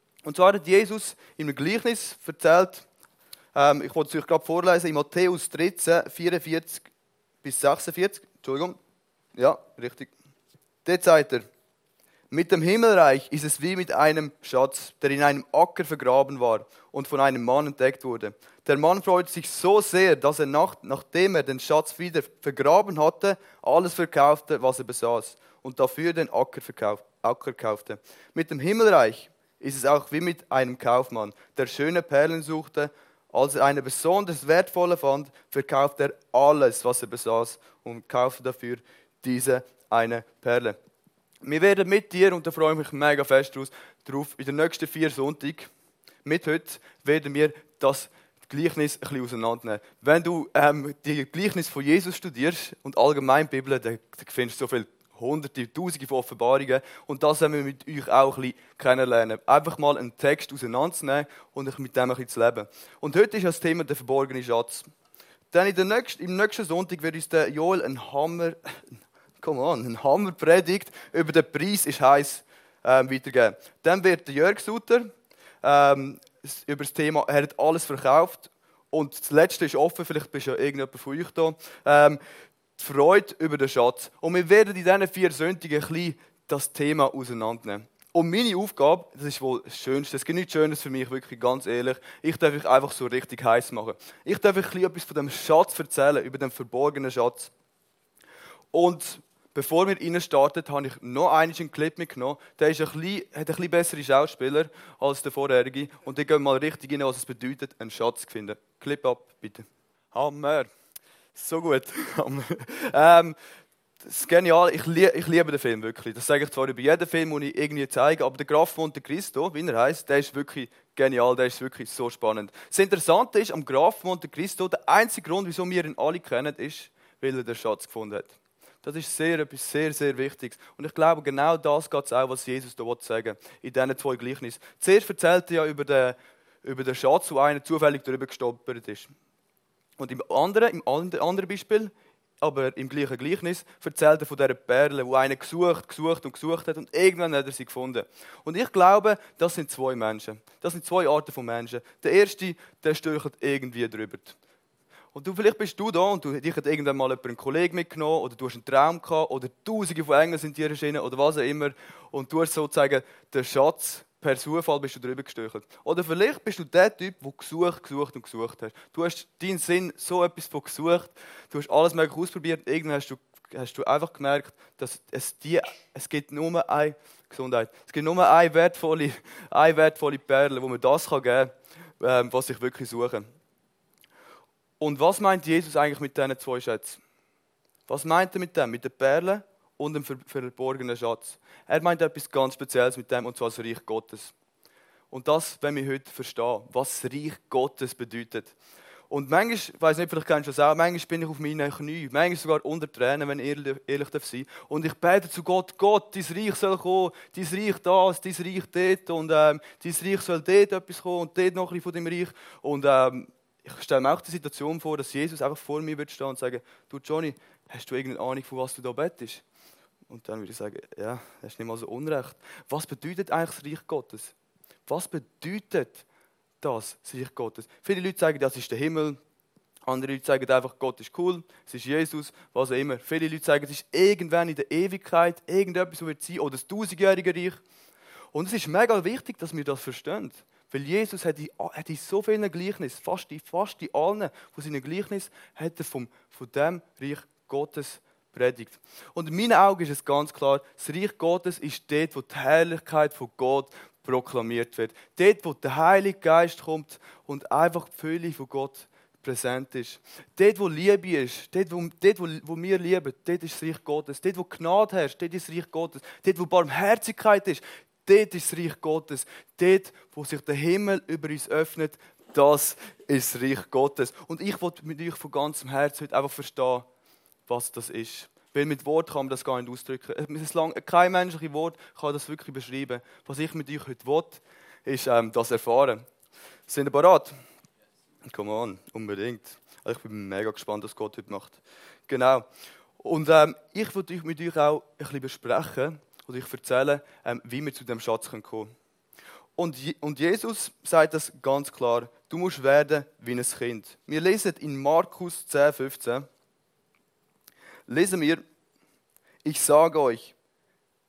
Und zwar hat Jesus in einem Gleichnis erzählt, ähm, ich wollte es euch gerade vorlesen, in Matthäus 13, 44 bis 46, Entschuldigung, ja, richtig. Dort sagt er, mit dem Himmelreich ist es wie mit einem Schatz, der in einem Acker vergraben war und von einem Mann entdeckt wurde. Der Mann freute sich so sehr, dass er nach, nachdem er den Schatz wieder vergraben hatte, alles verkaufte, was er besaß und dafür den Acker, verkauf, Acker kaufte. Mit dem Himmelreich ist es auch wie mit einem Kaufmann, der schöne Perlen suchte. Als er eine besonders wertvolle fand, verkaufte er alles, was er besaß und kaufte dafür diese eine Perle. Wir werden mit dir, und da freue ich mich mega fest drauf, in den nächsten vier Sonntagen, mit heute, werden wir das Gleichnis ein bisschen auseinandernehmen. Wenn du ähm, die Gleichnis von Jesus studierst und allgemein die Bibel, dann, dann findest du so viele hunderte, tausende von Offenbarungen. Und das werden wir mit euch auch ein bisschen kennenlernen. Einfach mal einen Text auseinanderzunehmen und mit dem ein bisschen zu leben. Und heute ist das Thema der verborgene Schatz. Dann in der nächsten, im nächsten Sonntag wird uns der Joel ein Hammer, come on, ein Hammer predigt über den Preis ist heiß ähm, weitergeben. Dann wird der Jörg Suter ähm, über das Thema, er hat alles verkauft und das Letzte ist offen, vielleicht bist ja irgendjemand von euch da. Ähm, die Freude über den Schatz. Und wir werden in diesen vier ein bisschen das Thema auseinandernehmen. Und meine Aufgabe, das ist wohl das Schönste, es gibt nichts Schönes für mich, wirklich ganz ehrlich, ich darf euch einfach so richtig heiß machen. Ich darf euch etwas von dem Schatz erzählen, über den verborgenen Schatz. Und bevor wir rein starten, habe ich noch einen Clip mitgenommen. Der ist ein bisschen, hat ein bisschen bessere Schauspieler als der vorherige. Und die gehen mal richtig rein, was es bedeutet, einen Schatz zu finden. Clip ab, bitte. Hammer. So gut. ähm, das ist genial. Ich, lie ich, liebe den Film wirklich. Das sage ich zwar über jeden Film, den ich irgendwie zeige, aber der Graf Monte Cristo, wie er heißt, der ist wirklich genial, der ist wirklich so spannend. Das Interessante ist, am Graf Monte Cristo, der einzige Grund, wieso wir ihn alle kennen, ist, weil er den Schatz gefunden hat. Das ist sehr, etwas sehr, sehr Wichtiges. Und ich glaube, genau das geht es auch, was Jesus da sagen in diesen zwei Gleichnissen. Zuerst erzählt er ja über den, über den Schatz, wo einer zufällig darüber gestolpert ist. Und im anderen, im anderen Beispiel, aber im gleichen Gleichnis, erzählt er von dieser Perle, wo einer gesucht, gesucht und gesucht hat und irgendwann hat er sie gefunden. Und ich glaube, das sind zwei Menschen. Das sind zwei Arten von Menschen. Der erste, der stürcht irgendwie drüber. Und du, vielleicht bist du da und du, dich hat irgendwann mal jemand einen Kollegen mitgenommen oder du hast einen Traum gehabt oder Tausende von Engeln sind dir erschienen oder was auch immer und du hast sozusagen den Schatz per Zufall bist du drüber gestöchelt. Oder vielleicht bist du der Typ, der gesucht, gesucht und gesucht hat. Du hast deinen Sinn so etwas von gesucht, du hast alles mögliche ausprobiert und irgendwann hast du, hast du einfach gemerkt, dass es, die, es gibt nur eine Gesundheit. Es gibt nur eine wertvolle, eine wertvolle Perle, wo man das kann geben kann, ähm, was ich wirklich suche. Und was meint Jesus eigentlich mit diesen zwei Schätzen? Was meint er mit dem? Mit der Perle und dem verborgenen Schatz. Er meint etwas ganz Spezielles mit dem, und zwar das Reich Gottes. Und das, wenn wir heute verstehen, was das Reich Gottes bedeutet. Und manchmal, ich weiß nicht, vielleicht kennst du das auch, manchmal bin ich auf meinen Knien, manchmal sogar unter Tränen, wenn ich ehrlich, ehrlich darf sein Und ich bete zu Gott, Gott, dein Reich soll kommen, dein Reich das, dein Reich dort und ähm, dein Reich soll dort etwas kommen und dort noch bisschen von dem Reich. Und ähm, ich stelle mir auch die Situation vor, dass Jesus einfach vor mir wird stehen und sagen, du Johnny, hast du irgendeine Ahnung, von was du da bettest? Und dann würde ich sagen, ja, das ist nicht mal so unrecht. Was bedeutet eigentlich das Reich Gottes? Was bedeutet das, das Reich Gottes? Viele Leute sagen, das ist der Himmel. Andere Leute sagen einfach, Gott ist cool, es ist Jesus, was auch immer. Viele Leute sagen, es ist irgendwann in der Ewigkeit, irgendetwas, was wird sein, oder das tausendjährige Reich. Und es ist mega wichtig, dass wir das verstehen. Weil Jesus hat in, hat in so vielen Gleichnissen, fast in, fast in allen von seinen Gleichnissen, hat er vom, von dem Reich Gottes predigt. Und in meinen Augen ist es ganz klar, das Reich Gottes ist dort, wo die Herrlichkeit von Gott proklamiert wird. Dort, wo der Heilige Geist kommt und einfach die Fülle von Gott präsent ist. Dort, wo Liebe ist, dort, wo, dort, wo, wo wir lieben, dort ist das Reich Gottes. Dort, wo Gnade herrscht, dort ist das Reich Gottes. Dort, wo Barmherzigkeit ist, Dort ist das Reich Gottes. Dort, wo sich der Himmel über uns öffnet, das ist das Reich Gottes. Und ich wollte mit euch von ganzem Herzen heute einfach verstehen, was das ist. Weil mit Wort kann man das gar nicht ausdrücken. Kein menschliches Wort kann das wirklich beschreiben. Was ich mit euch heute will, ist ähm, das erfahren. Sind ihr bereit? Come on, unbedingt. Also ich bin mega gespannt, was Gott heute macht. Genau. Und ähm, ich würde mit euch auch ein bisschen besprechen und euch erzählen, ähm, wie wir zu dem Schatz kommen können. Und, und Jesus sagt das ganz klar. Du musst werden wie ein Kind. Wir lesen in Markus 10, 15. Lesen wir, ich sage euch,